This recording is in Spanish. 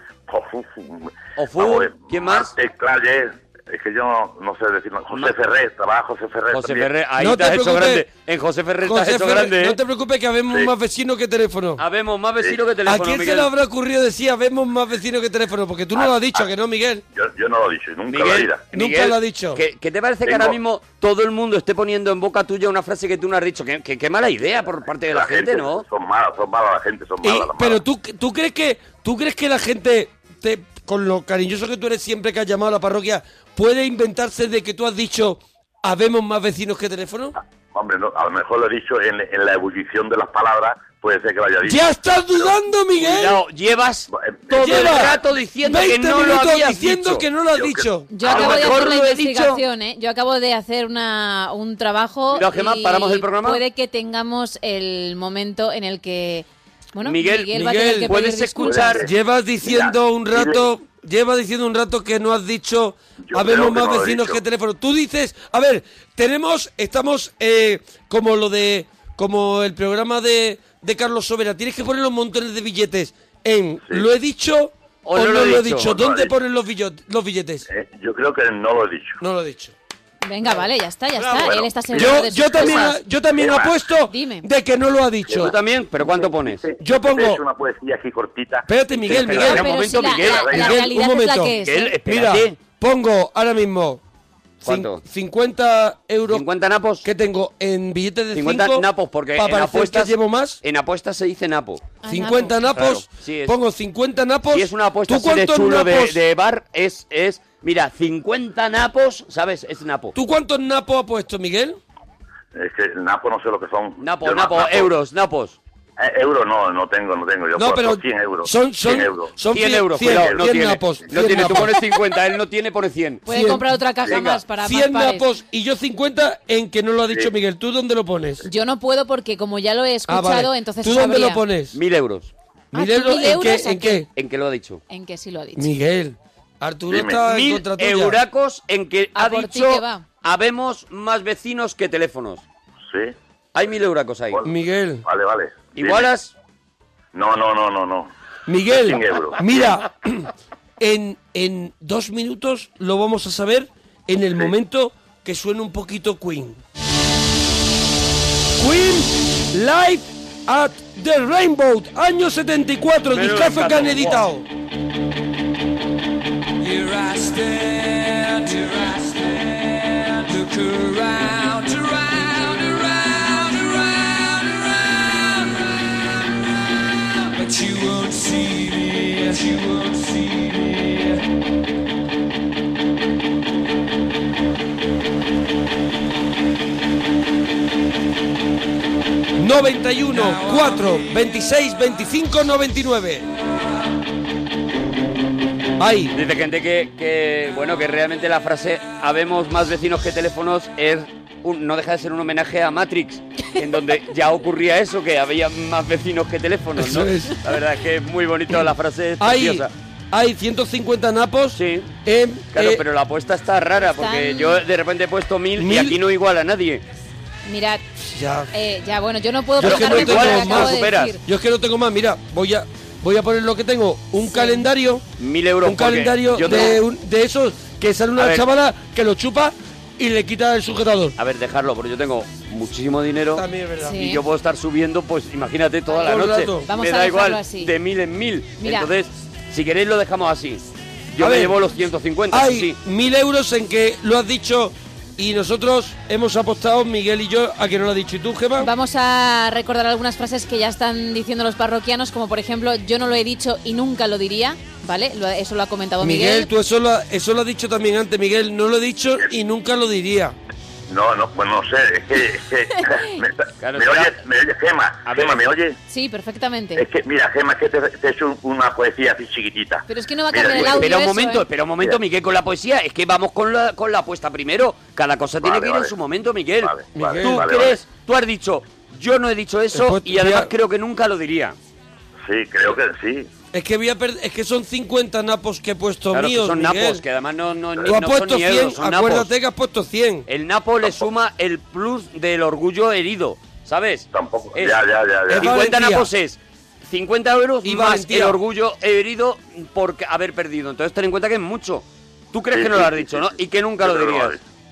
Ofu- Ofu, vamos a ver, ¿quién más? Marte Claye, es que yo no, no sé decir, más. José Ma- Ferrer, trabaja José Ferrer José también. Ferrer. Ahí No te has te hecho preocupes. grande. En José Ferrer te has José hecho Ferrer, grande. no ¿eh? te preocupes que habemos Sí. más vecinos que teléfono. Habemos más vecinos que ¿A teléfono, quién se Miguel. le habrá ocurrido decir habemos más vecinos que teléfono? Porque tú no Ah, lo has dicho, ah. que no, Miguel. Yo, yo no lo he dicho, nunca en la Miguel, vida. Nunca Miguel, lo ha dicho. ¿Qué, qué te parece que Tengo- ahora mismo todo el mundo esté poniendo en boca tuya una frase que tú no has dicho? Qué, qué- qué mala idea por parte de la, gente, ¿no? Son malas, son malas la gente, son Y- malas. las pero malas. tú, tú crees que tú crees que la gente te- con lo cariñoso que tú eres siempre que has llamado a la parroquia puede inventarse de que tú has dicho habemos más vecinos que teléfono? Ah, Hombre, no, a lo mejor lo he dicho en, en la ebullición de las palabras, puede ser que vaya bien. ¡Ya estás dudando, Miguel! Cuidado, llevas eh, todo el Lleva rato diciendo que 20 no lo minutos habías diciendo dicho. que no lo has Yo que- dicho. Yo A lo acabo de mejor hacer una lo he dicho. investigación, ¿eh? Yo acabo de hacer una, un trabajo. Mira, Gemma, y ¿paramos el programa? Puede que tengamos el momento en el que. Bueno, Miguel, Miguel, va a tener Miguel, que pedir ¿puedes disculpas. escuchar? Llevas diciendo un rato, llevas diciendo un rato que no has dicho, Yo creo habemos que más no lo he vecinos dicho. que teléfono. Tú dices, a ver, tenemos, estamos eh, como lo de, como el programa de, de Carlos Sobera, tienes que poner los montones de billetes en, ¿lo he dicho o, no, lo he Pues lo he No dicho? ¿Dónde dicho. ponen los, billo- los billetes? Eh, yo creo que no lo he dicho. No lo he dicho. Venga, vale, ya está, ya Bravo. está. Bueno, Él está seguro Yo, de sus yo también, cosas. yo también Eva, apuesto dime. de que no lo ha dicho. ¿Tú también? ¿Pero cuánto pones? Yo pongo- He hecho una poesía aquí cortita. Espérate, Miguel, Pero, Miguel. espera un Pero momento, si la- Miguel. la- la Miguel, realidad un es la momento. que es. ¿eh? Miguel, Mira, espérate. pongo ahora mismo cin- ¿Cuánto? 50 euros 50 napos. que tengo en billetes este de 50 cinco napos, porque para en parecer apuestas, que llevo más. en apuestas se dice napo. Ah, 50 napos, Claro, sí es. pongo 50 napos. Si es una apuesta ¿Tú así de cuántos chulo de, napos, de bar, es, es... Mira, 50 napos, ¿sabes? Es napo. ¿Tú cuántos napos has puesto, Miguel? Es que el Napo no sé lo que son. Napo, Yo no- napo, euros, napos. Eh, euro no, no tengo, no tengo. Yo no, puedo pero hacer 100 euros. son son 100 euros. son 100 cien- euros, cien- cuidado, no cien tiene. napos, no cien tiene, tú napos. pones 50, él no tiene, pone 100. Puede 100. comprar otra caja Venga, más para más 100 pares. napos y yo 50 en que no lo ha dicho Sí. Miguel. ¿Tú dónde lo pones? Yo no puedo porque como ya lo he Ah, escuchado, vale. entonces ¿Tú dónde sabría. lo pones? 1000 euros. Ah, Miguel, ¿tú mil ¿en qué? euros ¿En aquí? qué? ¿En qué lo ha dicho? En que sí lo ha dicho. Miguel, Arturo Dime. está en Mil contra tuya. euracos en que A ha por ti dicho... que va. Habemos más vecinos que teléfonos. Sí. Hay mil euracos ahí. Bueno. Miguel, Vale, vale. Dime. Igualas... No, no, no, no, no. Miguel, 100 euros. mira, en, en dos minutos lo vamos a saber en el momento que suene un poquito Queen. Queen Live at the Rainbow, año 74, Me lo discazo que han encantó. editado. Here I stand, here I stand, look around, around, around, around, around. But you won't see me, you won't see me. Now 91, I'm 4, 26, 25, 99. Ahí. Dice gente que, que, bueno, que realmente la frase habemos más vecinos que teléfonos es un- no deja de ser un homenaje a Matrix, en donde ya ocurría eso, que había más vecinos que teléfonos, ¿no? Eso es. La verdad es que es muy bonito la frase, es Hay, preciosa. hay 150 napos Sí. en, Claro, eh, pero la apuesta está rara, porque Están- yo de repente he puesto mil, y Mil. aquí no igual a nadie. Mirad, ya. eh, ya bueno, yo no puedo Yo es que quejarme no por lo tengo que acabo más, de superas. decir. Yo es que no tengo más, mira, voy a voy a poner lo que tengo, un calendario, Mil euros. un porque calendario yo de, tengo- un- de esos que sale A una ver. chavala que lo chupa y le quita el sujetador. A ver, dejarlo, porque yo tengo muchísimo dinero. También es verdad. Sí. Y yo puedo estar subiendo, pues imagínate, toda la Todo el noche. rato. Vamos me a da dejarlo igual, así. de mil en mil. Mira. Entonces, si queréis lo dejamos así. Yo A me ver. llevo los 150, Hay sí. mil euros en que lo has dicho y nosotros hemos apostado, Miguel y yo, a que no lo ha dicho. ¿Y tú, Gemma? Vamos a recordar algunas frases que ya están diciendo los parroquianos, como por ejemplo, yo no lo he dicho y nunca lo diría, ¿vale? Lo- Eso lo ha comentado Miguel. Miguel, tú eso lo, ha- eso lo has dicho también antes, Miguel. No lo he dicho y nunca lo diría. No, no, pues no sé. Es que. Es que me, Claro, me será- oyes, me oyes, Gema. A ver. Gema, ¿me oyes? Sí, Es perfectamente. que, mira, Gema, es que te, te he hecho un- una poesía así chiquitita. Pero es que no va a Mira, cambiar el yo- audio. Espera un eso, momento, ¿eh? espera un momento, Mira. Miguel, con la poesía. Es que vamos con la, con la apuesta primero. Cada cosa Vale, tiene que ir vale. en su momento, Miguel. Vale, vale, ¿Tú vale, crees? Tú has dicho, yo no he dicho eso Después y además ya- creo que nunca lo diría. Sí, creo que sí. Es que voy a perder- es que son 50 napos que he puesto Claro, que míos, son Miguel. napos, que además no, no, Tú ni- has no son puesto ni 100, euros, son napos. acuérdate que has puesto 100. El napo le suma el plus del orgullo herido, ¿sabes? Tampoco. Es- Ya, ya, ya. ya. Es 50 valentía. napos es 50 euros Y más valentía. el orgullo herido por haber perdido. Entonces ten en cuenta que es mucho. Tú crees Sí, que no sí, lo has sí, dicho, sí, ¿no? sí. Y que nunca Yo lo creo que dirías. he dicho.